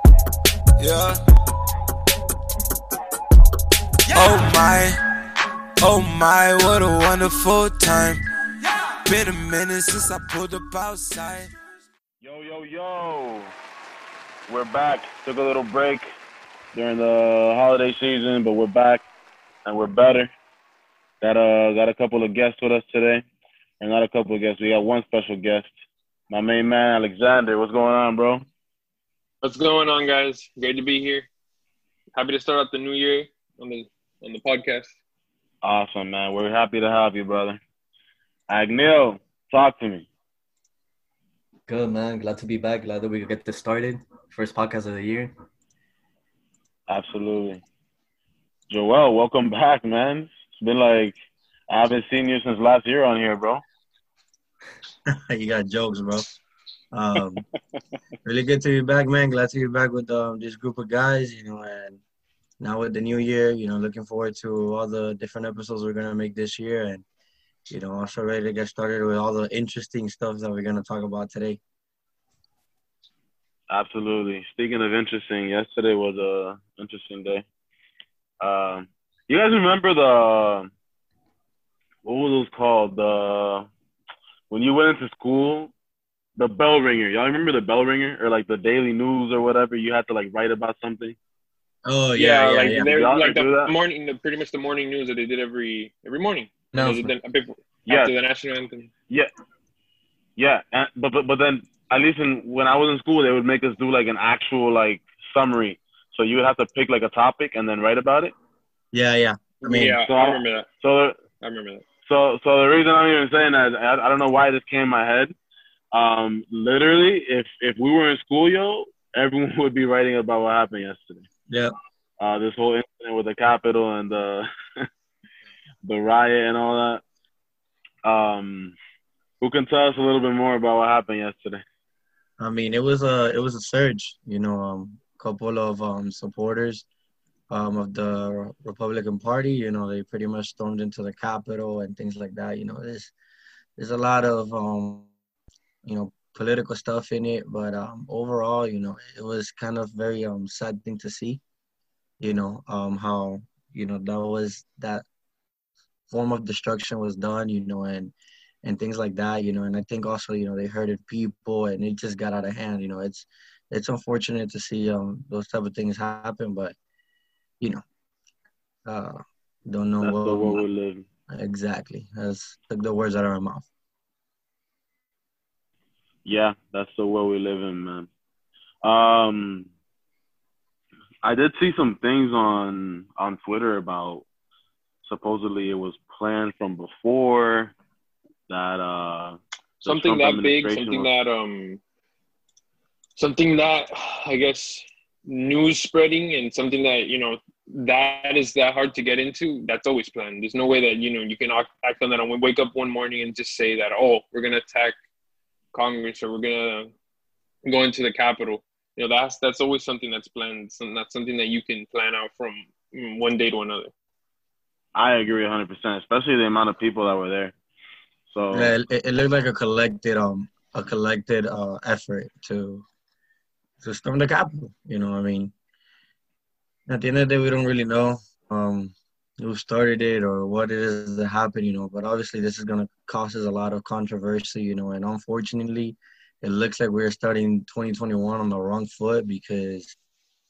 Yeah. Oh my, oh my, what a wonderful time. Been a minute since I pulled up outside. Yo, yo, yo. We're back. Took a little break during the holiday season, but we're back and we're better. Got a got a couple of guests with us today. And not a couple of guests. We got one special guest. My main man, Alexander. What's going on, bro? What's going on, guys? Great to be here. Happy to start out the new year on the on the podcast. Awesome, man. We're happy to have you, brother. Agnil, talk to me. Good man, glad to be back. Glad that we could get this started. First podcast of the year. Absolutely. Joel, welcome back, man. It's been like I haven't seen you since last year on here, bro. you got jokes, bro. Um, really good to be back, man. Glad to be back with um, this group of guys, you know, and now with the new year, you know, looking forward to all the different episodes we're gonna make this year, and you know, also ready to get started with all the interesting stuff that we're gonna talk about today. Absolutely. Speaking of interesting, yesterday was a interesting day. Um, you guys remember the what was those called? The when you went into school, the bell ringer. Y'all remember the bell ringer or like the daily news or whatever? You had to like write about something. Oh yeah, yeah, like yeah. they're Y'all like the that? morning, the, pretty much the morning news that they did every every morning. No, then- before- Yeah. After the national anthem. Yeah, yeah. And, but but but then at least in when I was in school, they would make us do like an actual like summary. So you would have to pick like a topic and then write about it. yeah, yeah. I mean, yeah, so- I remember that. So I remember that. So, so the reason I'm even saying that, I, I don't know why this came in my head. Um, literally, if if we were in school, yo, everyone would be writing about what happened yesterday. yeah. Uh, this whole incident with the Capitol and the the riot and all that. Um, who can tell us a little bit more about what happened yesterday? I mean, it was a it was a surge. You know, um, couple of um, supporters um, of the Republican Party. You know, they pretty much stormed into the Capitol and things like that. You know, there's there's a lot of um, you know political stuff in it, but um, overall, you know, it was kind of very um sad thing to see. You know, um, how you know that was that form of destruction was done. You know, and and things like that, you know. And I think also, you know, they hurted people, and it just got out of hand. You know, it's it's unfortunate to see um those type of things happen, but you know, uh, don't know That's what the world we live. exactly. That's took the words out of my mouth. Yeah, that's the world we live in, man. Um, I did see some things on on Twitter about supposedly it was planned from before that uh Something Trump that big, something was- that um, something that I guess news spreading and something that you know that is that hard to get into. That's always planned. There's no way that you know you can act, act on that and wake up one morning and just say that oh we're gonna attack Congress or we're gonna go into the Capitol. You know that's that's always something that's planned. Some, that's something that you can plan out from mm, one day to another. I agree 100%, especially the amount of people that were there. So Yeah, it, it looked like a collected um a collected uh effort to to storm the Capitol. You know, I mean, at the end of the day, we don't really know um who started it or what it is that happened. You know, but obviously this is gonna cause us a lot of controversy. You know, and unfortunately, it looks like we're starting 2021 on the wrong foot because